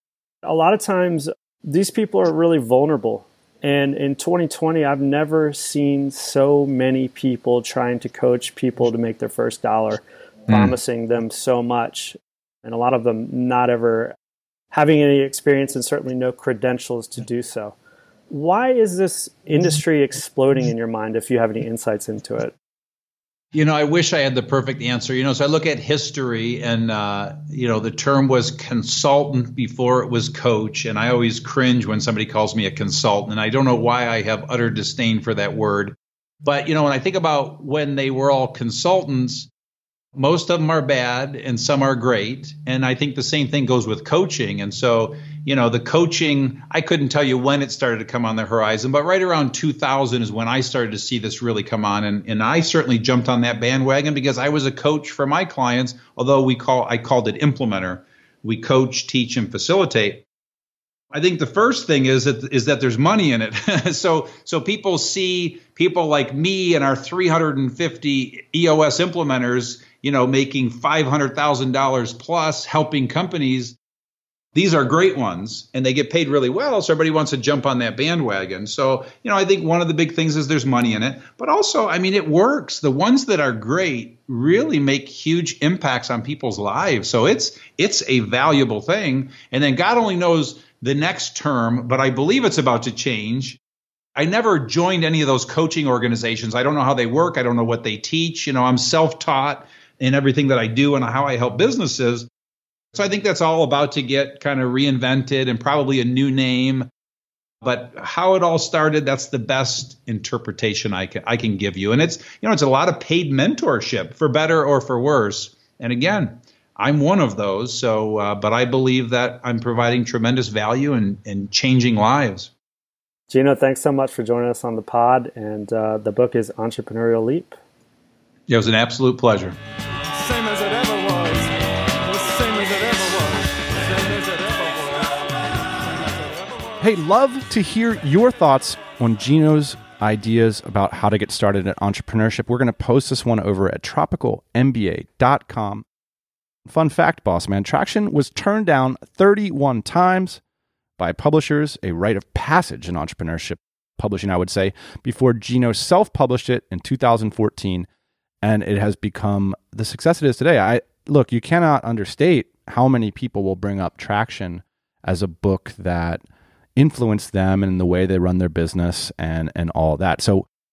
A lot of times, these people are really vulnerable. And in 2020, I've never seen so many people trying to coach people to make their first dollar, mm. promising them so much. And a lot of them not ever having any experience and certainly no credentials to do so. Why is this industry exploding in your mind if you have any insights into it? You know, I wish I had the perfect answer. You know, so I look at history, and uh, you know, the term was consultant before it was coach, and I always cringe when somebody calls me a consultant, and I don't know why I have utter disdain for that word. But you know, when I think about when they were all consultants, most of them are bad and some are great. And I think the same thing goes with coaching. And so, you know, the coaching, I couldn't tell you when it started to come on the horizon, but right around 2000 is when I started to see this really come on. And, and I certainly jumped on that bandwagon because I was a coach for my clients, although we call, I called it implementer. We coach, teach, and facilitate. I think the first thing is that is that there's money in it. so so people see people like me and our 350 EOS implementers you know, making $500,000 plus helping companies. These are great ones and they get paid really well. So everybody wants to jump on that bandwagon. So, you know, I think one of the big things is there's money in it, but also, I mean, it works. The ones that are great really make huge impacts on people's lives. So it's, it's a valuable thing. And then God only knows the next term, but I believe it's about to change. I never joined any of those coaching organizations. I don't know how they work. I don't know what they teach. You know, I'm self taught in everything that I do and how I help businesses. So I think that's all about to get kind of reinvented and probably a new name. But how it all started, that's the best interpretation I can I can give you. And it's you know it's a lot of paid mentorship for better or for worse. And again, I'm one of those. So, uh, but I believe that I'm providing tremendous value and, and changing lives. Gino, thanks so much for joining us on the pod. And uh, the book is Entrepreneurial Leap. It was an absolute pleasure. Same as it ever was. Same as it ever was. Same as it ever was. Hey, love to hear your thoughts on Gino's ideas about how to get started in entrepreneurship. We're going to post this one over at tropicalmba.com. Fun fact, boss man, Traction was turned down 31 times by publishers, a rite of passage in entrepreneurship publishing, I would say, before Gino self published it in 2014 and it has become the success it is today. I look, you cannot understate how many people will bring up Traction as a book that influenced them and the way they run their business and and all that. So